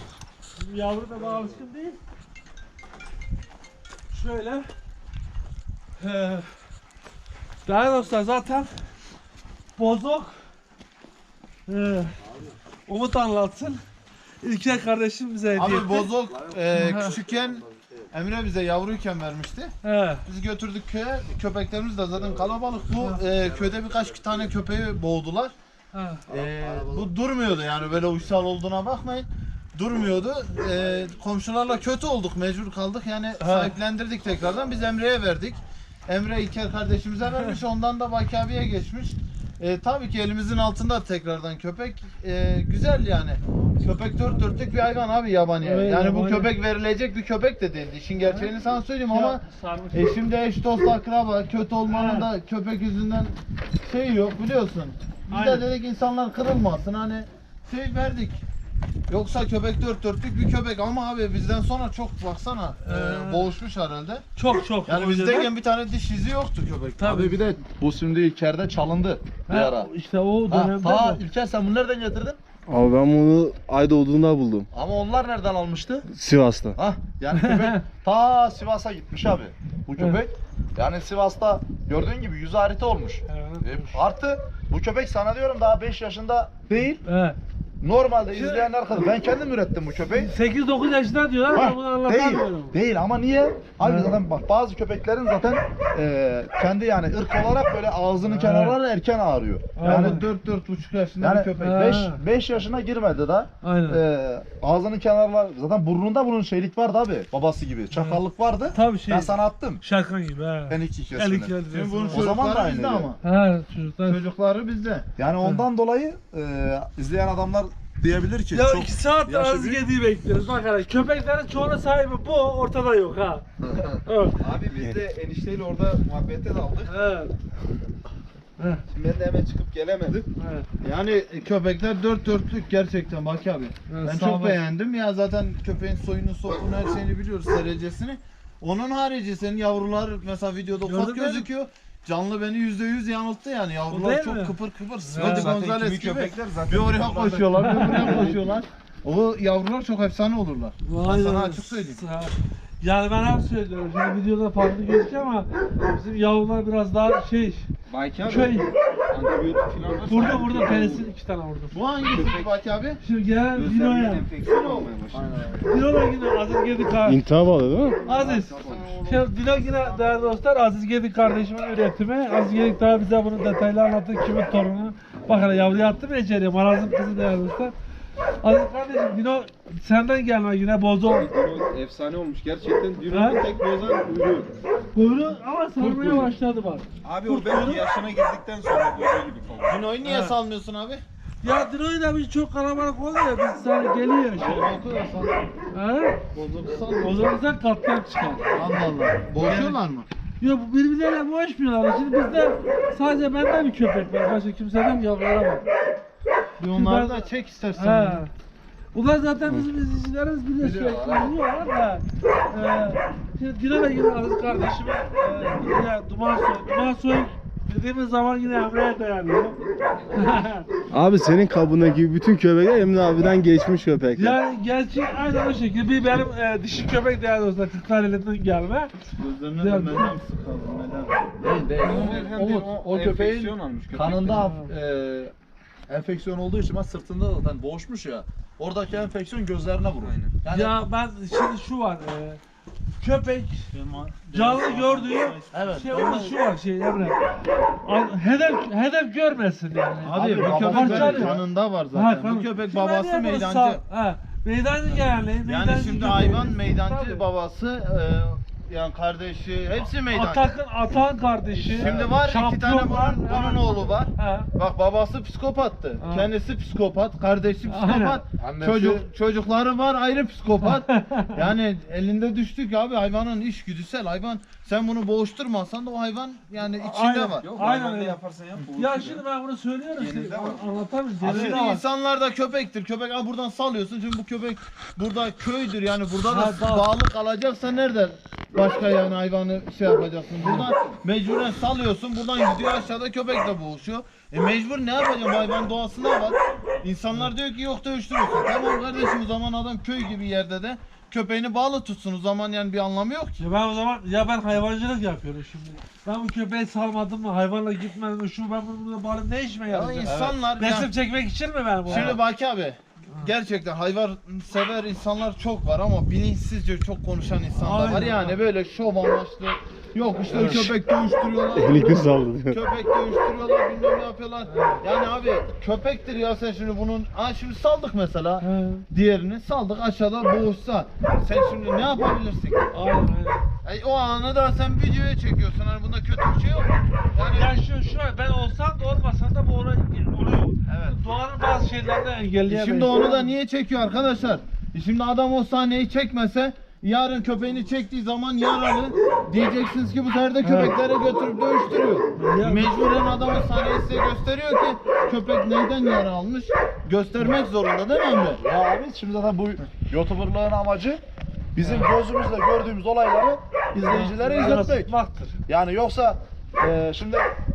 Bizim yavru da bana alışkın değil. Şöyle. Ee, değerli dostlar zaten bozok. Ee, Umut anlatsın. İlker kardeşim bize hediye Abi etti. bozok e, küçükken Emre bize yavruyken vermişti. He. Biz götürdük köye. Köpeklerimiz de zaten kalabalık. Bu e, köyde birkaç tane köpeği boğdular. he. E, bu durmuyordu yani böyle uysal olduğuna bakmayın. Durmuyordu. E, komşularla kötü olduk. Mecbur kaldık. Yani sahiplendirdik tekrardan. Biz Emre'ye verdik. Emre İlker kardeşimize vermiş. Ondan da Baki abiye geçmiş. E, tabii ki elimizin altında tekrardan köpek. E, güzel yani. Köpek dört dörtlük bir hayvan abi yabani. Evet, yani bu yabani. köpek verilecek bir köpek de değildi. İşin gerçeğini sana söyleyeyim ama sarmış. e şimdi eş dost akraba kötü olmanın da köpek yüzünden şey yok biliyorsun. Biz Aynen. de dedik insanlar kırılmasın hani şey verdik. Yoksa köpek dört dörtlük bir köpek ama abi bizden sonra çok baksana e, Ee. boğuşmuş herhalde. Çok çok. Yani O yüzden- bizdeyken bir tane diş izi yoktu köpek. Tabii. Abi bir de bu şimdi İlker'de çalındı bir Ha, ara. İşte o Ha, dönemde de- İlker sen bunu nereden getirdin? Abi ben bunu ay doğduğunda buldum. Ama onlar nereden almıştı? Sivas'ta. Hah yani köpek ta Sivas'a gitmiş abi bu köpek. Yani Sivas'ta gördüğün gibi yüz harita olmuş. Evet. E, artı bu köpek sana diyorum daha 5 yaşında değil. He. Normalde izleyenler kadar ben kendim ürettim bu köpeği. 8-9 yaşında diyorlar Ha, ama bunu değil, anlatamıyorum. değil ama niye? Abi Ha. zaten bak bazı köpeklerin zaten e, kendi yani ırk olarak böyle ağzının Ha. kenarları erken ağrıyor. Yani Yani 4 4 buçuk yaşında yani bir köpek. Ha. 5 5 yaşına girmedi daha. Aynen. E, ağzının kenarları zaten burnunda bunun şeylik vardı abi babası gibi. Çakallık vardı. Tabii şey. Ben sana attım. Şarkı gibi he. Ben iki kesini. iki Şimdi bunun O zaman da çocukları bizde aynıydı. ama. Ha çocuklar. Çocukları bizde. Yani ondan dolayı e, izleyen adamlar diyebilir ki Ya çok iki saat yaşı az büyük. yediği bekliyoruz. Bak hele köpeklerin çoğunun sahibi bu ortada yok ha. evet. Abi biz de enişteyle orada muhabbete daldık. Evet. Şimdi ben de hemen çıkıp gelemedim. Evet. Yani köpekler dört dörtlük gerçekten bak abi. Evet, Ben sağ çok ol. beğendim ya zaten köpeğin soyunu sokunu her şeyini biliyoruz derecesini. Onun harici senin yavrular mesela videoda ufak Gördün mü? gözüküyor. Canlı beni yüzde yüz yanılttı yani. Yavrular çok mi? kıpır kıpır. Zaten Gonzales gibi. köpekler zaten Bir oraya koşuyorlar, bir buraya koşuyorlar. O yavrular çok efsane olurlar. Ben sana açık söyleyeyim. Yani ben hep söylüyorum. Şimdi videoda farklı gözüküyor ama bizim yavrular biraz daha şey abi. köy. Antibiyotik falan varsa- Burada burada penisil iki tane vurdum. Bu hangisi Fatih abi? Şimdi gelen Gözlerinde Dino'ya. enfeksiyon olmaya başladı. Dino'ya yine Aziz Gedik abi. İntihar bağlı değil mi? Aziz. Şimdi Dino yine değerli dostlar Aziz Gedik kardeşimin üretimi. Aziz Gedik daha bize bunu detaylı anlattı. Kimin torunu. Bak hele yavruyu attı mı içeriye. Marazım kızı değerli dostlar. Aziz kardeşim Dino senden gelme yine bozu. Dino Efsane olmuş gerçekten. Dino'nun tek bozan kuyruğu. Kuyruğu ama sarmaya başladı bak. Abi o belki yaşına girdikten sonra bozuyor gibi kaldı. Dino'yu niye Evet. salmıyorsun abi? Ya Dino'yu da biz çok kalabalık oluyor ya biz sana geliyor şey. Bozoku da sal. Ha? Bozoku sal. O zaman sen katliam çıkar. Allah Allah. Boğuşuyorlar mı? Yok bu birbirleriyle boğuşmuyorlar. Şimdi bizde sadece bende bir köpek var. Başka kimseden yavrulara bak. Bir onları da çek istersen. He. Ulan zaten bizim izleyicilerimiz biliyor sürekli izliyorlar da. E, şimdi Dilara gibi Aziz kardeşime e, yine Duman Soy. Duman Soy Dediğimiz zaman yine Emre'ye dayanıyor. Abi senin kabındaki bütün köpekler Emre abiden geçmiş köpekler. yani gerçi aynen o şekilde bir benim e, dişi köpek değerli olsa Kırklareli'den gelme. Gözlerine de melem sıkalım melem. Değil değil. Umut, o köpeğin enfeksiyon almış köpek. kanında e, enfeksiyon olduğu için ben sırtında zaten boğuşmuş ya. Oradaki enfeksiyon gözlerine vurur. Yani Ya ben şimdi şu var. E, köpek canlı gördüğü Evet, şey orada şu var şey Emre. Al- Hedef hedef görmesin yani. Abi, Abi, bu köpek babası kanında var Ha, zaten. kanı- Bu köpek Şimdi babası bunu meydancı. sal- Ha, meydancı yani. Yani meydancı şimdi köpek. hayvan meydancı, Tabii. babası e, yani kardeşi hepsi meydancı. Atak'ın Atan kardeşi. Şimdi var iki tane var. bunun, bunun Ha. oğlu var. Ha. Bak babası psikopattı. Ha. Kendisi psikopat, kardeşi psikopat. Aynen. Annesi- Çocuk çocukları var ayrı psikopat. yani elinde düştük abi hayvanın iş güdüsel hayvan. Sen bunu boğuşturmasan da o hayvan yani içinde Aynen. var. Yok, Aynen Aynen öyle. yaparsan yap. Ya şimdi ben bunu söylüyorum. Genelde Şimdi var. Şimdi var. insanlar da köpektir. Köpek ha buradan salıyorsun. Çünkü bu köpek burada köydür. Yani burada da Ha, dağ. bağlı kalacaksa nerede başka yani hayvanı şey yapacaksın. Buradan mecburen salıyorsun. Buradan gidiyor aşağıda köpekle boğuşuyor. E mecbur ne yapacağım? Hayvan doğasında var. İnsanlar diyor ki yok dövüştürüyorsun. Tamam kardeşim o zaman adam köy gibi yerde de köpeğini bağlı tutsun. O zaman yani bir anlamı yok ki. Ya ben o zaman ya ben hayvancılık yapıyorum şimdi. Ben bu köpeği salmadım mı, hayvanla gitmedim mi, şu ben bunu burada bari ne işime Ya yarayacak? insanlar Resim çekmek için mi ben bu? Şimdi Baki abi gerçekten hayvan sever insanlar çok var ama bilinçsizce çok konuşan insanlar var Aynen. yani böyle şov amaçlı yok işte köpek dövüştürüyorlar Elikli sallıyor. köpek dövüştürüyorlar bilmem ne yapıyorlar yani abi köpektir ya sen şimdi bunun ha şimdi saldık mesela He. diğerini saldık aşağıda boğuşsa sen şimdi ne yapabilirsin Aynen. Ay, o anı da sen videoya çekiyorsun hani bunda kötü bir şey yok yani Ya şu şu ben olsam da olmasam da bu ona oluyor. Evet. Doğanın bazı şeylerini engelleyemeyiz. Şimdi onu da niye çekiyor arkadaşlar? E Şimdi adam o sahneyi çekmese yarın köpeğini çektiği zaman yaralı diyeceksiniz ki bu sefer de köpeklere götürüp dövüştürüyor. Ya- Mecburen adam o sahneyi size gösteriyor ki köpek neyden yara almış göstermek zorunda değil mi Emre? Ya abi şimdi zaten bu YouTuber'lığın amacı bizim gözümüzle gördüğümüz olayları izleyicilere izletmek. Yansıtmaktır. Yani yoksa e, şimdi